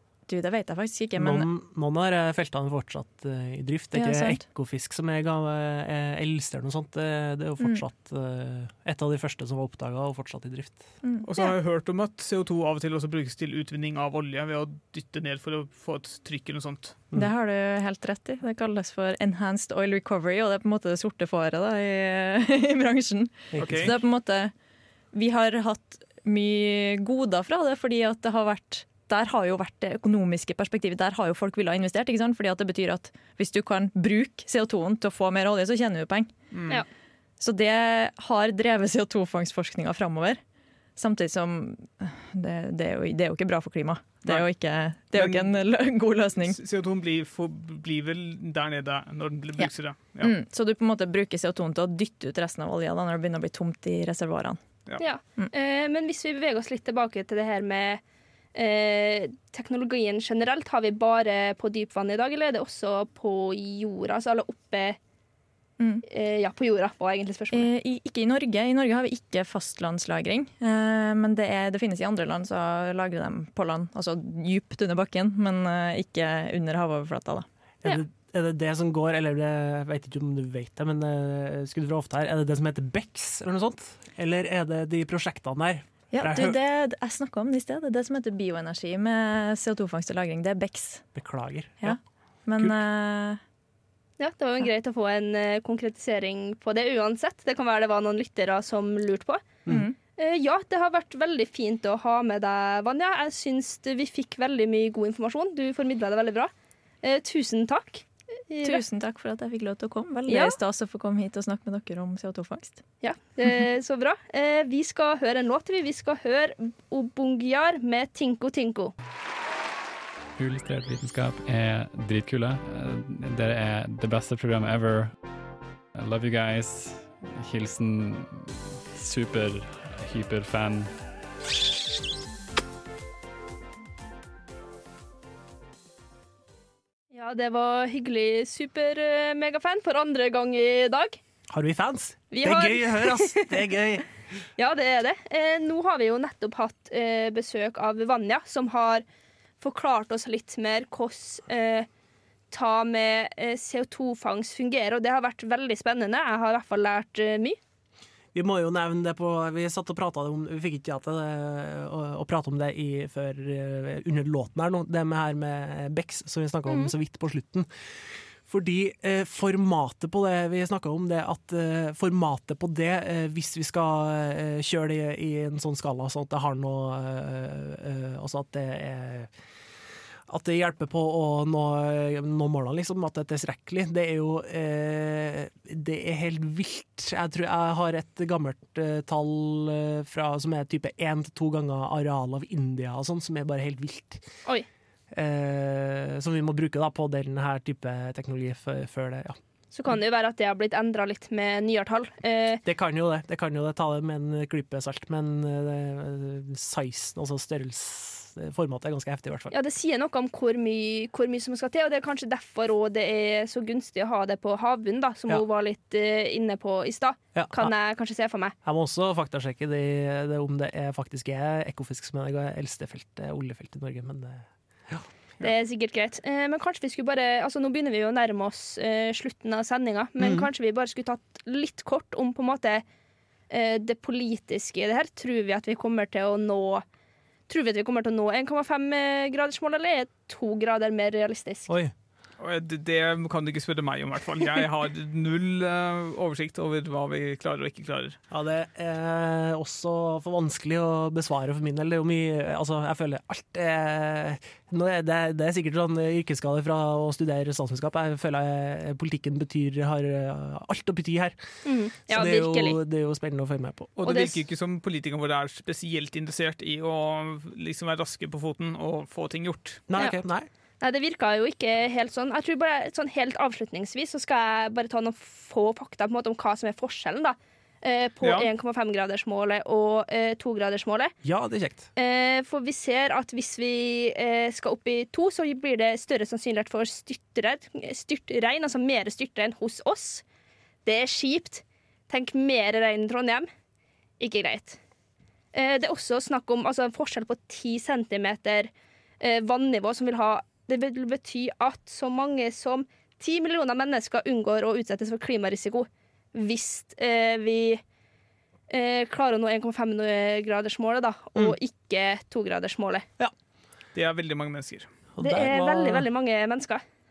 Du, det vet jeg faktisk ikke, men Noen, noen av feltene er fortsatt uh, i drift. Det er ikke ja, Ekofisk som er, ga- er eldste eller noe sånt. Det, det er jo Mm. fortsatt eh, et av de første som var oppdaga og fortsatt i drift. Mm. Og så har jeg hørt om at CO2 av og til også brukes til utvinning av olje ved å dytte ned for å få et trykk eller noe sånt. Det har du helt rett i. Det kalles for enhanced oil recovery, og det er på en måte det sorte fåret i, i bransjen. Okay. Så det er på en måte Vi har hatt mye goder fra det, fordi at det har vært der har jo vært det økonomiske perspektivet. Der har jo folk villet ha investert. ikke sant? Fordi at det betyr at hvis du kan bruke CO2-en til å få mer olje, så tjener du penger. Mm. Ja. Så det har drevet CO2-fangstforskninga framover. Samtidig som det, det, er jo, det er jo ikke bra for klimaet. Det er jo ikke, det er jo ikke en lø- god løsning. CO2 blir, for, blir vel der nede når den blir Ja. brukes. Ja. Ja. Mm, så du på en måte bruker CO2-en til å dytte ut resten av olja da, når det begynner å bli tomt i reservoarene. Ja. Eh, men hvis vi beveger oss litt tilbake til det her med eh, teknologien generelt, har vi bare på dypvann i dag, eller er det også på jorda? Altså alle oppe Mm. Ja, på jorda var egentlig spørsmålet. Eh, I, ikke i Norge. I Norge har vi ikke fastlandslagring. Eh, men det, er, det finnes i andre land, så lagrer de på land. Altså dypt under bakken, men eh, ikke under havoverflata. Da. Er det, er det det som går, eller det, jeg vet ikke om du vet det, men skudd fra hofta her, er det det som heter BEX, eller noe sånt? Eller er det de prosjektene der? Ja, du, det jeg snakka om det i sted, det som heter bioenergi med CO2-fangst og -lagring. Det er BEX. Beklager. Ja. Men uh, Ja, det var jo greit å få en uh, konkretisering på det uansett. Det kan være det var noen lyttere som lurte på. Mm. Eh, ja, det har vært veldig fint å ha med deg, Vanja. Jeg syns vi fikk veldig mye god informasjon. Du formidla det veldig bra. Eh, tusen takk. Tusen takk for at jeg fikk lov til å komme. Veldig Ja. stas å få komme hit og snakke med dere om CO2-fangst. Ja, eh, så bra. Eh, vi skal høre en låt. vi. Vi skal høre Obungyar med Tinko Tinko. Uillustrert vitenskap er dritkule. Eh, Dere er det beste programmet ever. I love you guys. Hilsen super, Ja, det var hyggelig. Super-megafan for andre gang i dag. Har vi fans? Vi det er har- gøy å høre, ass! Det er gøy. Ja, det er det. Eh, nå har vi jo nettopp hatt eh, besøk av Vanja, som har forklart oss litt mer hvordan eh, ta med eh, CO2-fangst fungerer, og det har vært veldig spennende. Jeg har i hvert fall lært eh, mye. Vi må jo nevne det på Vi satt og prata om Vi fikk ikke til å, å prate om det i, før eh, under låten her nå, det med her med Bex, som vi snakka om mm. så vidt på slutten. Fordi eh, formatet på det vi snakka om, det at eh, formatet på det, eh, hvis vi skal eh, kjøre det i en sånn skala sånn at det har noe Altså at det er at det hjelper på å nå, nå målene, liksom, at det er tilstrekkelig. Det er jo eh, Det er helt vilt. Jeg tror jeg har et gammelt eh, tall eh, fra, som er type én til to ganger arealet av India, og sånn, som er bare helt vilt. Oi. Eh, som vi må bruke da, på denne type teknologi før det. ja. Så kan det jo være at det har blitt endra litt med nyere tall. Eh, Det kan jo det. det kan jo det. Ta det med en klype salt, men eh, sizen, altså størrelse Formatet er ganske heftig, i hvert fall. ja, det sier noe om hvor mye, hvor mye som skal til, og det er kanskje derfor det er så gunstig å ha det på havbunnen, da, som Ja. hun var litt eh, inne på i stad. Ja, Kan ja. jeg kanskje se for meg. Jeg må også faktasjekke det, det om det er, faktisk er Ekofisk som er det eldste feltet, oljefeltet i Norge, men det, Det er sikkert greit. Eh, men kanskje vi skulle bare Altså Nå begynner vi jo å nærme oss eh, slutten av sendinga, men mm. kanskje vi bare skulle tatt litt kort om på en måte eh, det politiske i det her. Tror vi at vi kommer til å nå Tror vi at vi kommer til å nå 1,5-gradersmål, eller er to grader mer realistisk? Oi. Det, det kan du ikke spørre meg om, i hvert fall. Jeg har null eh, oversikt over hva vi klarer og ikke klarer. Ja, det er også for vanskelig å besvare for min del. Det er jo mye Altså, jeg føler alt er er det, det er sikkert sånn yrkesskade fra å studere statsvitenskap. Jeg føler jeg, politikken betyr, har alt å bety her. Mm. Ja, Så det er, jo, det er jo spennende å følge med på. Og, Og det virker ikke som politikerne våre er spesielt interessert i å liksom være raske på foten og få ting gjort. Nei, Ja. ok, nei. Nei, det virka jo ikke helt sånn. Jeg tror bare sånn Helt avslutningsvis så skal jeg bare ta noen få fakta på en måte om hva som er forskjellen da eh, på Ja. 1,5-gradersmålet og eh, 2-gradersmålet. Ja, det er kjekt. Eh, for vi ser at hvis vi eh, skal opp i to, så blir det større sannsynlighet for styrtregn, altså mer styrtregn hos oss. Det er kjipt. Tenk mer regn i Trondheim. Ikke greit. Eh, det er også snakk om altså, en forskjell på 10 cm eh, vannivå, som vil ha Det vil bety at så mange som 10 millioner mennesker unngår å utsettes for klimarisiko hvis eh, vi eh, klarer å nå 1,5-gradersmålet, da, og ikke 2-gradersmålet. Det er veldig mange mennesker. Og Det er var- veldig, veldig mange mennesker.